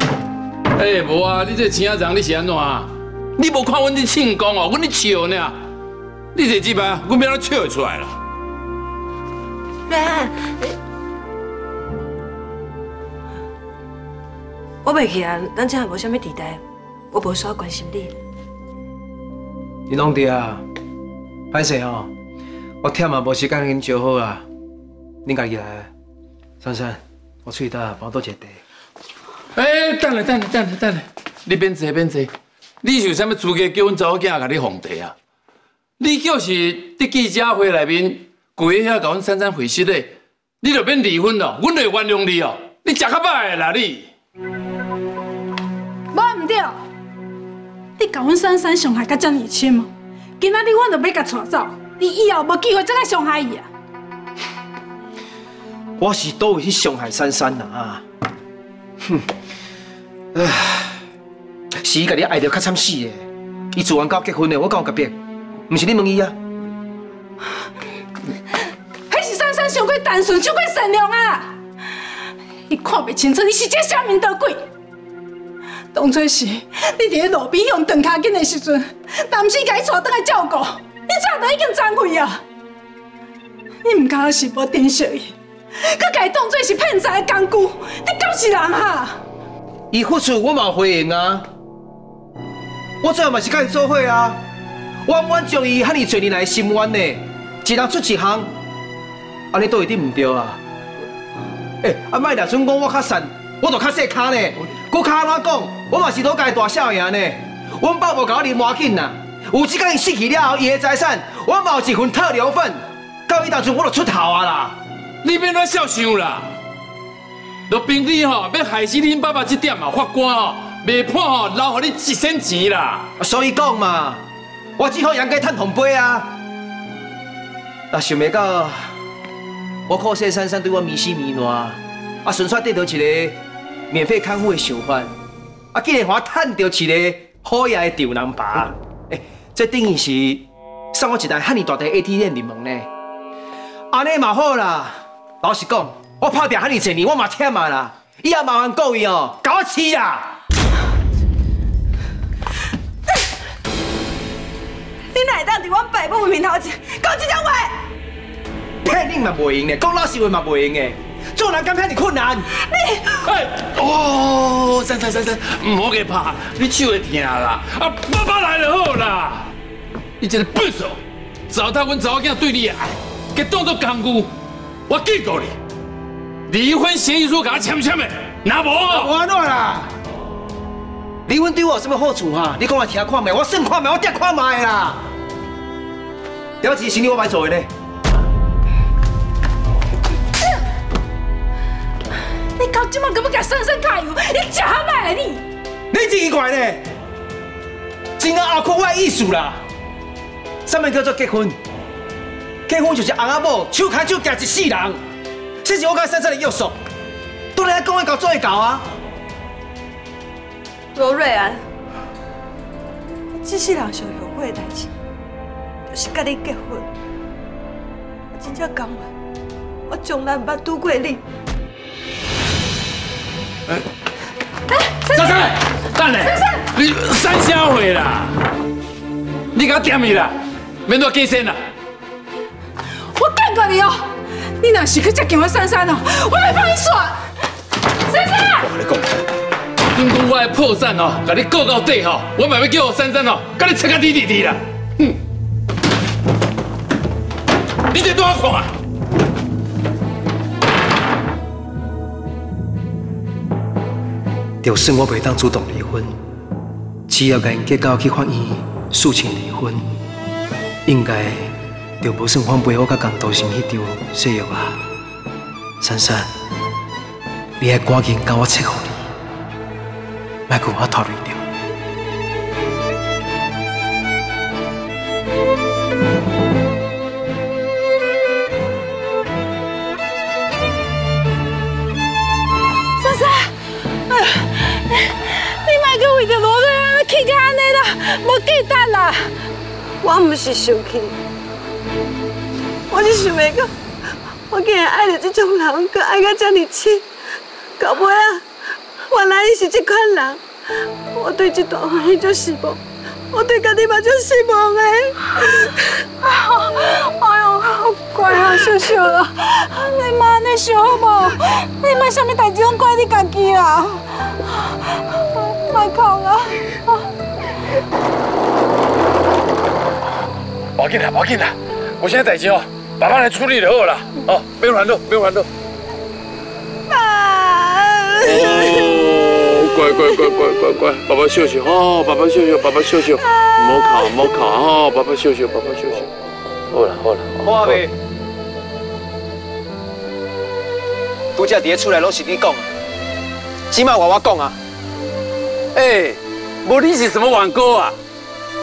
哎，无啊，你这钱啊，让你是安怎？你无看阮伫庆功哦，阮伫笑呢。你这几摆，阮要哪笑会出来了？妈，我袂去啊，咱这也无啥物地带，我无需要关心你。你拢对啊，歹势哦，我忝啊，无时间跟你招好啊。你家己来，珊珊，我出去打，帮我倒一个茶。哎，等下，等下，等下，等下，你免坐，免坐。你是有啥物资格叫阮查某囝甲你放茶啊？你就是伫记者会内面跪遐甲阮珊珊会师的，你就免离婚咯，阮就原谅你哦。你食较歹啦你。无唔对，你甲阮珊珊伤害甲遮尔深哦，今仔日阮就要甲带走，你以后无机会再来伤害伊啊。我是都会去伤害珊珊啦啊！哼，唉，是伊甲你爱得较惨死的，伊自愿搞结婚的，我敢有甲变？不是你问伊啊？还是珊珊想过单纯，想过善良啊！你看不清楚，你是这小明得鬼。当初是你伫咧路边用断脚筋的时阵，担心甲伊带倒来照顾，你早都已经惭愧啊！你唔敢是无珍惜伊。佮家当作是骗财的工具，你敢是人哈？伊付出我嘛回应啊，我最后嘛是甲伊做伙啊，我愿将伊遐尼多年来心愿呢，一人出一项，安尼都一定唔对啊！哎，啊莫俩准讲我较善，我就较细卡呢，佮卡安怎讲，我嘛是老家大少爷呢，阮爸无甲我认要紧呐，有一天伊死去了后，伊的财产我嘛有一份特留份，到伊当阵我就出头啊啦。你别乱想想啦！罗宾你吼要害死恁爸爸这点嘛，法官吼未判吼留予你一身钱啦。所以讲嘛，我只好养家趁红杯啊！啊，想袂到我靠谢珊珊对我迷死迷乱，啊，顺便得到一个免费看护的想法，啊，竟然我趁到一个好爷的丈人爸，哎，这等于是送我一台遐尼大台 ATM 入门呢，安尼嘛好啦。老实讲，我拍拼遐尼侪年，我嘛忝啊啦！以后麻烦各位哦，搞我饲啦！你哪会当伫我爸母面头前讲这种话？骗你嘛袂用的，讲老实话嘛袂用的，做人敢遐尼困难？你哎哦，珊珊珊珊，唔好给拍，你手会疼啦！啊，爸爸来就好啦！你这个笨手，糟蹋阮查某囝对你的爱，给当作工具。我警告你，离婚协议书给他签签的，那无我安怎啦？离婚对我有什么好处哈？你讲来听看卖，我算看卖，我点看卖啦。了解生意我买做的呢。你搞这么个不敢深深加油？你假卖你？你真奇怪呢？真个拗苦我艺术啦。什么叫做结婚？结婚就是翁仔某手牵手行一世人，这是我甲珊珊的约束。都来讲一搞做一搞啊！罗瑞安，这世人上后悔的代志，就是跟你结婚。我真正甘愿，我从来捌拄过你。哎，珊珊，等下，你三啥货啦？你给我点伊啦，免多计算啦。你哦，你若是去接近我珊珊哦，我来帮你算。珊珊，我跟你讲，如果我的破绽哦，甲你告到底吼，我咪要叫我珊珊哦，甲你切个滴滴滴啦。哼，你这多少看？就算我袂当主动离婚，只要跟结交去法院诉请离婚，应该。就无算反背我甲江道成迄场誓约啊，珊珊，你还赶紧教我切互你，莫给我拖累着。珊珊，你莫搁为着罗瑞安气甲安尼啦，无记得啦。我毋是生气。我是想要讲，我竟然爱着这种人，佮爱到这么深，到尾啊，原来伊是这款人，我对这段婚姻就失望，我对家己嘛就失望的。哎呦，乖啊，秀秀啊，你妈安尼想好无？你莫什么代志拢怪你家己啦，莫哭啦。不要紧啦，不要紧啦，我现在代志哦，爸爸来处理就好了。哦，不用烦恼，不用烦恼。哦，乖乖乖乖乖乖，爸爸秀秀哦，爸爸秀秀，爸爸秀秀，唔好哭，唔好哭哦，爸爸秀秀，爸爸秀秀。好啦好啦，好啊未？拄则伫咧厝内拢是你讲啊，起码我我讲啊。哎，无你是什么玩哥啊？